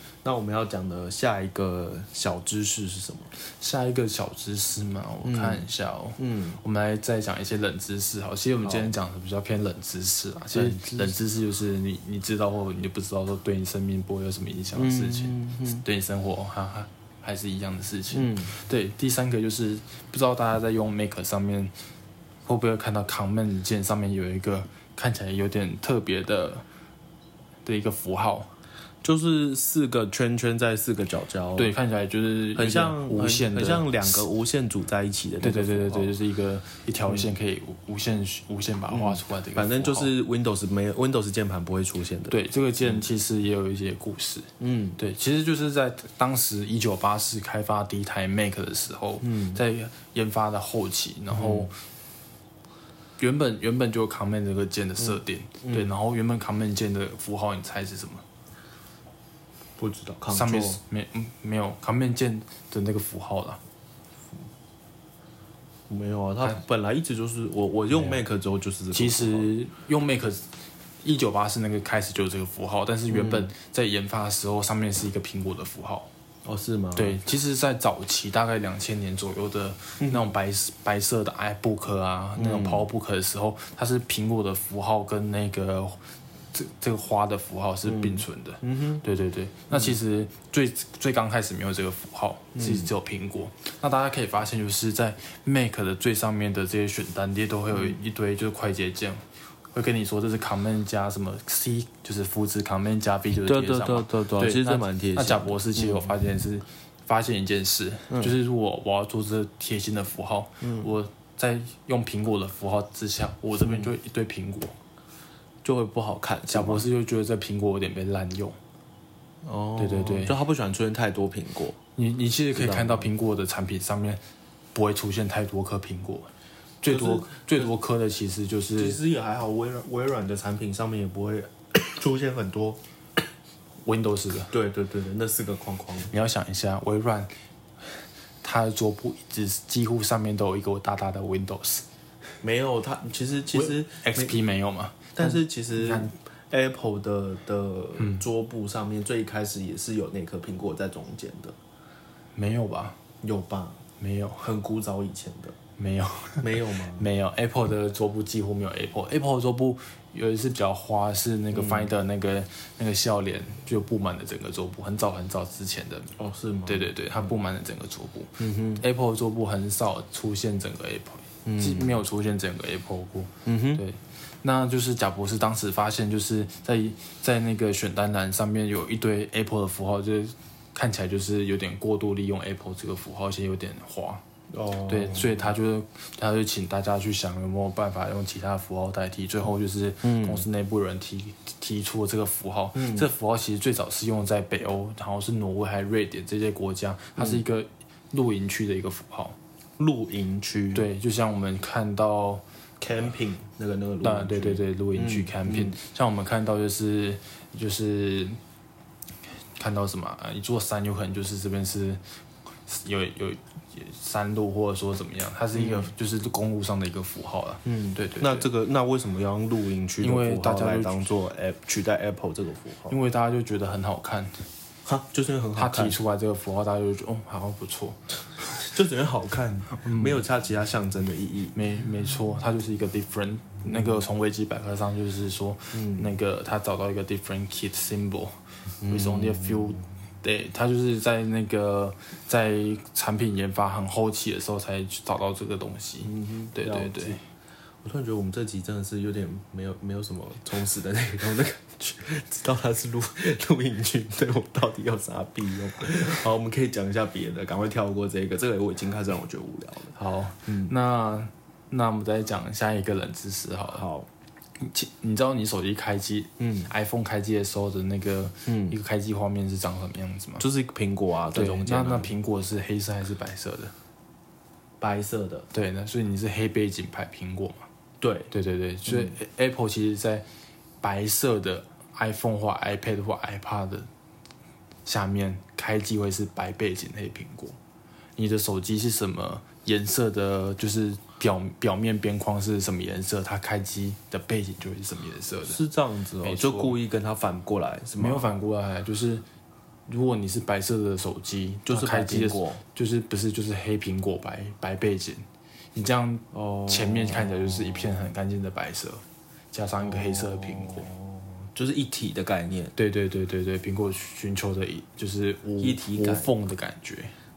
那我们要讲的下一个小知识是什么？下一个小知识嘛，我看一下哦。嗯，我们来再讲一些冷知识好，其实我们今天讲的比较偏冷知识啊。其冷知实识冷知识就是你你知道或你就不知道，说对你生命不会有什么影响的嗯事情，对你生活哈哈还是一样的事情。嗯，对，第三个就是不知道大家在用 Make 上面会不会看到 Command 键上面有一个看起来有点特别的的一个符号，就是四个圈圈在四个角角，对，，看起来就是有点很像无限的，很像两个无限组在一起的。对对对对对，，就是一个一条线可以无无限无限把它画出来的一个符号，嗯反正就是 Windows 没有 Windows 键盘不会出现的。，对嗯这个键其实也有一些故事，嗯，对，其实就是在当时一九八四开发第一台 Mac 的时候，嗯，在研发的后期，然后原本原本就有 Command 这个键的设定，对，然后原本 Command 键的符号，你猜是什么？不知道。上面 Control 是没嗯没有 Command 键的那个符号啦。没有啊，它本来一直就是我我用 Mac 之后就是这个哎其实用 Mac 一九八四那个开始就有这个符号，但是原本在研发的时候，上面是一个苹果的符号。哦是吗？，对，其实，在早期大概两千年左右的那种白、白色的 iBook 啊，那种 PowerBook 的时候，它是苹果的符号跟那个这这个花的符号是并存的。嗯哼，对对对。那其实最最刚开始没有这个符号，其实只有苹果。那大家可以发现，就是在 Mac 的最上面的这些选单列都会有一堆就是快捷键。会跟你说这是 Command 加什么 C，就是复制 Command 加 B 就是对贴上嘛对对对对哦其实那这蛮贴心嗯那贾博士其实我发现是、发现一件事，就是如果我要做这贴心的符号，嗯我在用苹果的符号之下，我这边就一堆苹果。嗯就会不好看。贾博士就觉得这苹果有点被滥用。哦，对对对就他不喜欢出现太多苹果。你你其实可以看到苹果的产品上面不会出现太多颗苹果，最多、可最多颗的其实就其是 实也还好，微软微软的产品上面也不会出现很多 Windows 的。对对对对，那四个框框，你要想一下，微软它的桌布椅子几乎上面都有一个大大的 Windows。没有它其实其实 XP 没有嘛？但是其实看嗯 Apple 的的桌布上面最一开始也是有那颗苹果在中间的，没有吧？有吧？没有，很古早以前 的，没有，没有 吗？没有。Apple 的桌布几乎没有 Apple。Apple 的桌布有一次比较花，是那个 Finder 那个、那个笑脸就布满了整个桌布，很早很早之前的。哦，是吗？对对对，它布满了整个桌布。嗯哼，Apple 的桌布很少出现整个 Apple，、嗯、没有出现整个 Apple 过。嗯哼，对，那就是贾博士当时发现，就是在在那个选单栏上面有一堆 Apple 的符号，就是看起来就是有点过度利用 Apple 这个符号，而且有点花。哦，对，所以他就他就请大家去想有没有办法用其他符号代替。最后就是公司内部有人提提出了这个符号，这符号其实最早是用在北欧，然后是挪威还有瑞典这些国家，它是一个露营区的一个符号。露营区，对，就像我们看到。 ，camping 那个那个露那营对区，对对，露营嗯区 camping，、像我们看到就是就是看到什么呃一座山，有可能就是这边是有有有山路或者说怎么样，它是一个、嗯就是公路上的一个符号啦。嗯，对对那这个那为什么要用露营区的因为符大号家来就当做 app 取代 Apple 这个符号？因为大家就觉得很好看，哈，就是因为很他好提看，出来这个符号，大家就觉得哦，好像不错， 就只为好 看，嗯没有它其他象征的意义。没没错，它就是一个 different。那个从维基百科上就是说，那个他找到一个 different kit symbol，with only a few。对，他就是在那个在产品研发很后期的时候才去找到这个东西。对了对解对，我突然觉得我们这集真的是有点没有没有什么充实的内容的感觉，知道它是录录音区，对我到底有啥必用？好，我们可以讲一下别的，赶快跳过这个，这个我已经开始让我觉得无聊了。好，嗯那那我们再讲下一个冷知识好了。好，其你知道你手机开机，嗯，iPhone 开机的时候的那个，嗯，一个开机画面是长什么样子吗？就是苹果啊，在对，中间那啊、那苹果是黑色还是白色的？白色的，对，那所以你是黑背景拍苹果嘛？对，对对对，所以 Apple 其实在白色的 iPhone 或 iPad 或 iPad 的下面开机会是白背景黑苹果。你的手机是什么颜色的？就是表表面边框是什么颜色，它开机的背景就会是什么颜色的。是这样子哦，没就错故意跟它反过来，是吗？没有反过来，就是如果你是白色的手机，就是它开白机的苹时候果就是不是就是黑苹果白白背景，你这样哦，前面看起来就是一片很干净的白色，加上一个黑色的苹果。就是一体的概念。对对对对对，苹果寻求的一就是无一体无感缝的感觉。